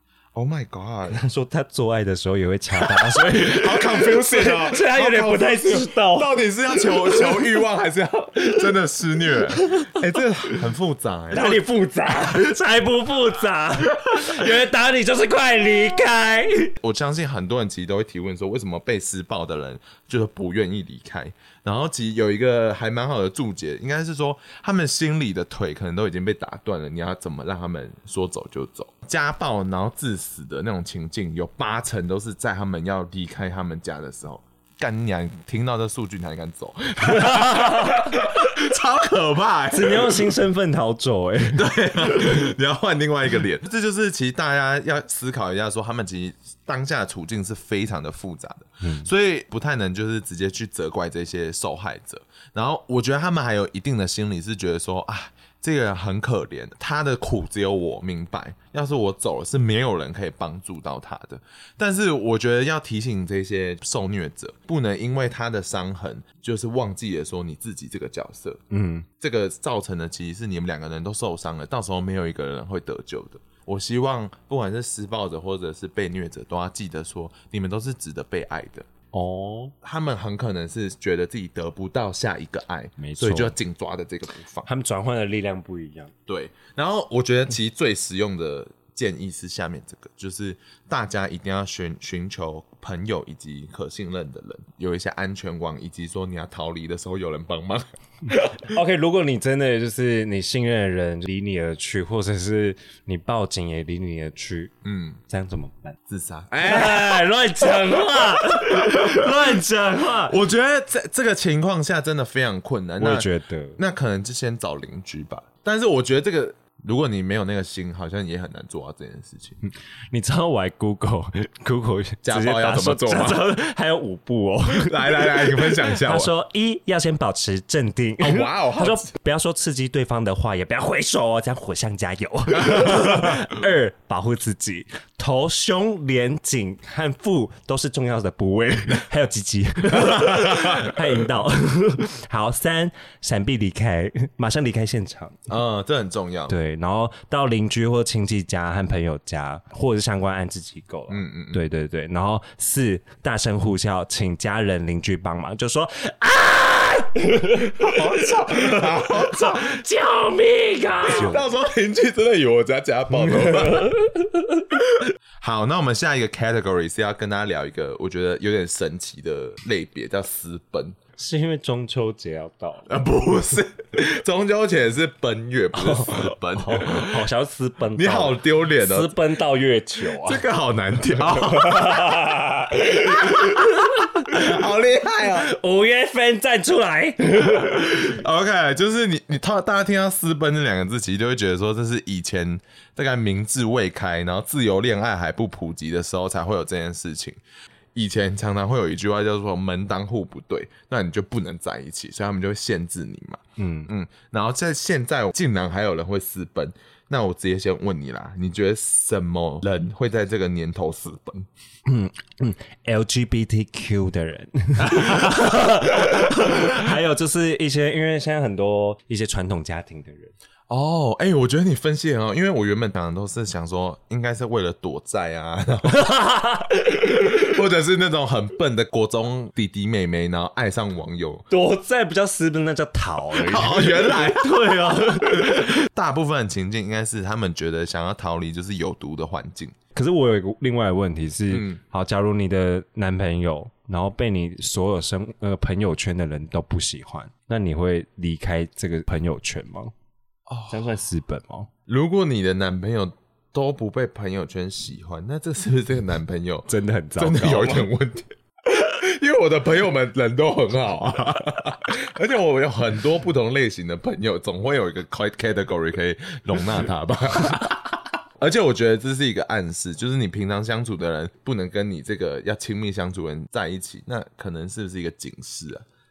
Oh my god！他说他做爱的时候也会掐他，所以哎好 confusing 哦， 所以他有点不太知道好 confusing 到底是要求求欲望，还是要真的 施虐？哎、这很复杂哎、哪里复杂？才不复杂！ 有人打你就是快离开。我相信很多人其实都会提问说，为什么被施暴的人就是不愿意离开？然后其实有一个还蛮好的注解，应该是说他们心里的腿可能都已经被打断了，你要怎么让他们说走就走？家暴然后致死的那种情境，有八成都是在他们要离开他们家的时候。干你娘！听到这数据你还敢走， 超可怕、欸！只能用新身份逃走、欸，哎， 你要换另外一个脸，这就是其实大家要思考一下，说他们其实当下的处境是非常的复杂的，所以不太能就是直接去责怪这些受害者。然后我觉得他们还有一定的心理是觉得说啊。这个人很可怜，他的苦只有我明白。要是我走了，是没有人可以帮助到他的。但是我觉得要提醒这些受虐者，不能因为他的伤痕，就是忘记了说你自己这个角色。嗯，这个造成的其实是你们两个人都受伤了，到时候没有一个人会得救的。我希望不管是施暴者或者是被虐者，都要记得说，你们都是值得被爱的。哦，他们很可能是觉得自己得不到下一个爱，没错所以就要紧抓着这个不放。他们转换的力量不一样。对，然后我觉得其实最实用的建议是下面这个，就是大家一定要寻寻求朋友以及可信任的人，有一些安全网，以及说你要逃离的时候有人帮忙。 OK，如果你真的就是你信任的人离你而去，或者是你报警也离你而去，嗯，这样怎么办？自杀。哎，乱讲 话，乱讲话。 我觉得在这个情况下真的非常困难。我也那觉得，那可能就先找邻居吧。但是我觉得这个，如果你没有那个心，好像也很难做到这件事嗯情。你知道我还 Google Google 家暴直接打要怎么做吗说？还有五步哦。 来来来，你分享一下吧。他说：一要先保持镇定。哦哇哦好他说不要说刺激对方的话，也不要挥手哦，这样火上加 油。二保护自己，头、胸、脸、颈和腹都是重要的部 位，还有鸡鸡，还有阴道。好，三闪避离开，马上离开现场。嗯，这很重要。对，然后到邻居或亲戚家和朋友家，或者是相关安置机构。嗯嗯，对对对。然后四大声呼叫，请家人邻居帮忙，就说啊， 好 吵，好吵！救命啊！到时候邻居真的以为我家家暴怎么办？嗯 好，那我们下一个 category 是要跟大家聊一个我觉得有点神奇的类别，叫私奔。是因为中秋节要到了，啊，不是，中秋节是奔月，不是私奔。好想要私奔到，你好丢脸私哦！奔到月球啊！这个好难 听，好厉害啊！五月份站出 来， OK，就是你你他大家听到“私奔”这两个字，其实就会觉得说这是以前大概明智未开，然后自由恋爱还不普及的时候才会有这件事情。以前常常会有一句话叫做“门当户不对”，那你就不能在一起，所以他们就会限制你嘛。嗯嗯，然后在现在竟然还有人会私奔，那我直接先问你啦，你觉得什么人会在这个年头私奔？ LGBTQ 的 人，还有就是一些，因为现在很多一些传统家庭的人，哦，哎、我觉得你分析很好，因为我原本当然都是想说，应该是为了躲债啊，然 后或者是那种很笨的国中弟弟妹妹，然后爱上网友。躲在不叫私奔，那叫逃而已。哦，原来 对啊， 大部分的情境应该是他们觉得想要逃离就是有毒的环境。可是我有一个另外的问题是，嗯好，假如你的男朋友，然后被你所有生呃朋友圈的人都不喜欢，那你会离开这个朋友圈吗？哦这样算私奔吗？如果你的男朋友都不被朋友圈喜欢，那这是不是这个男朋友真的很糟糕，真的有一点问题？ 因为我的朋友们人都很好啊， 而且我有很多不同类型的朋友，总会有一个 cat- category 可以容纳 他吧。而且我觉得这是一个暗示，就是你平常相处的人不能跟你这个要亲密相处的人在一起，那可能是不是一个警示啊？